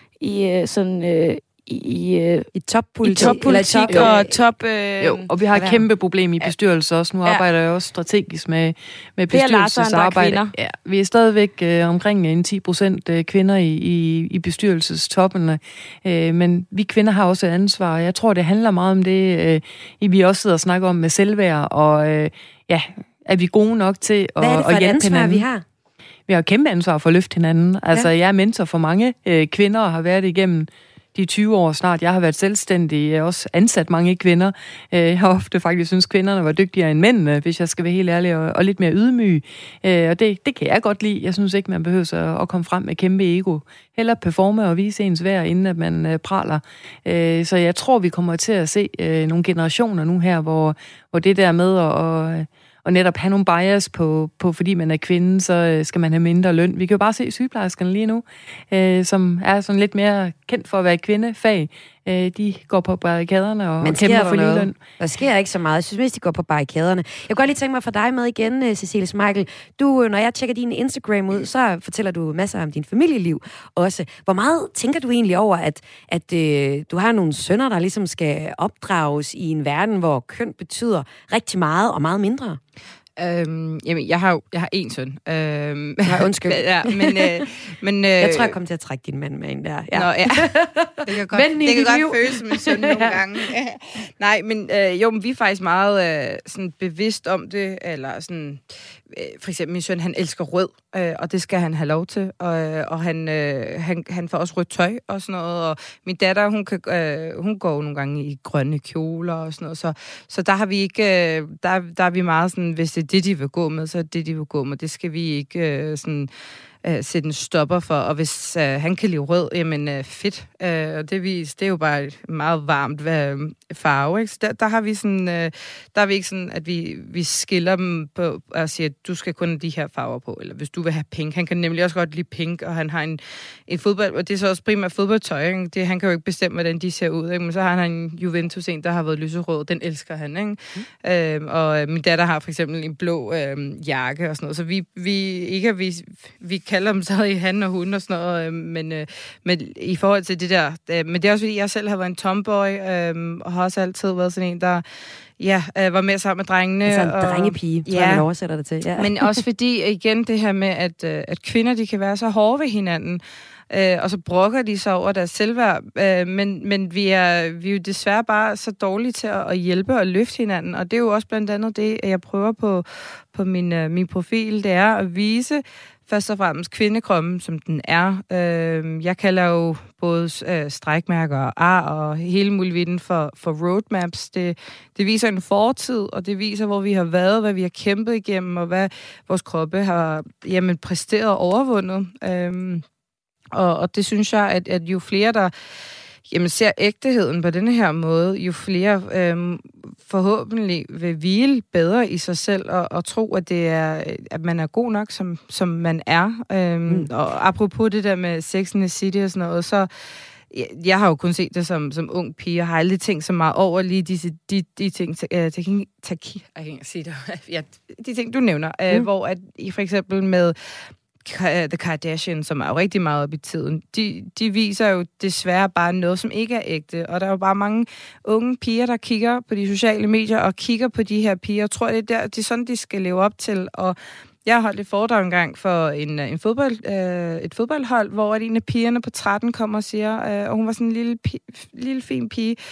i øh, sådan... Øh, i, øh, I toppolitik, i toppolitik top, og top... Øh, jo, og vi har et kæmpe problem i bestyrelser også. Nu ja. arbejder jeg også strategisk med, med bestyrelsesarbejde. Ja, vi er stadigvæk øh, omkring en 10 procent øh, kvinder i, i, i bestyrelsestoppene, øh, men vi kvinder har også et ansvar. Jeg tror, det handler meget om det, øh, vi også sidder og snakker om med selvværd, og øh, ja, er vi gode nok til at, Hvad er det for at hjælpe ansvar, hinanden? vi har? Vi har kæmpe ansvar for at løfte hinanden. Altså, ja. jeg er mentor for mange øh, kvinder og har været igennem de 20 år snart. Jeg har været selvstændig, jeg har også ansat mange kvinder. Øh, jeg har ofte faktisk synes, kvinderne var dygtigere end mændene, hvis jeg skal være helt ærlig, og, og lidt mere ydmyg. Øh, og det, det kan jeg godt lide. Jeg synes ikke, man behøver at, at komme frem med kæmpe ego. Heller performe og vise ens værd, inden at man øh, praler. Øh, så jeg tror, vi kommer til at se øh, nogle generationer nu her, hvor, hvor det der med at... Og, netop have nogle bias på, på fordi man er kvinde, så øh, skal man have mindre løn. Vi kan jo bare se sygeplejerskerne lige nu, øh, som er sådan lidt mere kendt for at være kvindefag. Øh, de går på barrikaderne og Men kæmper for lige løn. Der sker ikke så meget. Jeg synes mest, de går på barrikaderne. Jeg kunne godt lige tænke mig for dig med igen, øh, Cecilie Michael. Du, øh, når jeg tjekker din Instagram ud, så fortæller du masser om din familieliv også. Hvor meget tænker du egentlig over, at, at øh, du har nogle sønner, der ligesom skal opdrages i en verden, hvor køn betyder rigtig meget og meget mindre? Øhm, jamen, jeg har jo jeg har én søn. Øhm, Nej, undskyld. ja, men, øh, men, øh, jeg tror, jeg kommer til at trække din mand med ind der. Ja. Nå, ja. Det kan godt, det kan godt føles som en søn nogle gange. Nej, men øh, jo, men vi er faktisk meget øh, sådan bevidst om det, eller sådan, Øh, for eksempel min søn, han elsker rød, øh, og det skal han have lov til, og, øh, og han, øh, han, han får også rødt tøj og sådan noget, og min datter, hun, kan, øh, hun går nogle gange i grønne kjoler og sådan noget, så, så der har vi ikke, øh, der, der er vi meget sådan, hvis det er det, de vil gå med, så er det, de vil gå med, det skal vi ikke øh, sådan øh, sætte en stopper for. Og hvis øh, han kan lide rød, jamen øh, fedt. Øh, og det, vis, det er jo bare et meget varmt øh, farve. Ikke? Så der, der har vi sådan, øh, der er vi ikke sådan, at vi, vi skiller dem på og siger, at du skal kun have de her farver på. Eller hvis du vil have pink. Han kan nemlig også godt lide pink, og han har en, en fodbold, og det er så også primært fodboldtøj. Ikke? Det, han kan jo ikke bestemme, hvordan de ser ud. Ikke? Men så har han en Juventus en, der har været lyserød. Den elsker han. Ikke? Mm. Øh, og min datter har for eksempel en blå øh, jakke og sådan noget. Så vi, vi ikke vi, vi kalder dem i han og hun og sådan noget, øh, men, øh, men i forhold til det der, øh, men det er også fordi, jeg selv har været en tomboy, øh, og har også altid været sådan en, der ja, øh, var med sammen med drengene. Altså en og, drengepige, tror ja, jeg, man oversætter det til. Ja. Men også fordi, igen, det her med, at, øh, at kvinder, de kan være så hårde ved hinanden, øh, og så brokker de sig over deres selvværd. Øh, men men vi, er, vi er jo desværre bare så dårlige til at, at hjælpe og løfte hinanden, og det er jo også blandt andet det, jeg prøver på, på min, øh, min profil, det er at vise, først og fremmest kvindekroppen, som den er. Øh, jeg kalder jo både øh, strækmærker og ar og hele muligheden for, for roadmaps. Det, det viser en fortid, og det viser, hvor vi har været, hvad vi har kæmpet igennem, og hvad vores kroppe har jamen, præsteret og overvundet. Øh, og, og det synes jeg, at, at jo flere, der jamen, ser ægteheden på denne her måde, jo flere øh, forhåbentlig vil hvile bedre i sig selv og, og tro, at det er, at man er god nok, som, som man er. Øhm, mm. Og apropos det der med Sex in the City og sådan noget, så jeg, jeg har jo kun set det som, som ung pige, og har aldrig tænkt så meget over lige disse, de, de ting, jeg kan ikke sige det, ja, de ting, du nævner, uh, mm. hvor at I for eksempel med Øh, The Kardashians, som er jo rigtig meget op i tiden, de, de viser jo desværre bare noget, som ikke er ægte. Og der er jo bare mange unge piger, der kigger på de sociale medier og kigger på de her piger, Jeg tror, det er, der, det er sådan, de skal leve op til. Og jeg har holdt et foredrag engang for en, øh, en fodbold, øh, et fodboldhold, hvor en af pigerne på 13 kommer og siger, øh, og hun var sådan en lille, lille fin pige,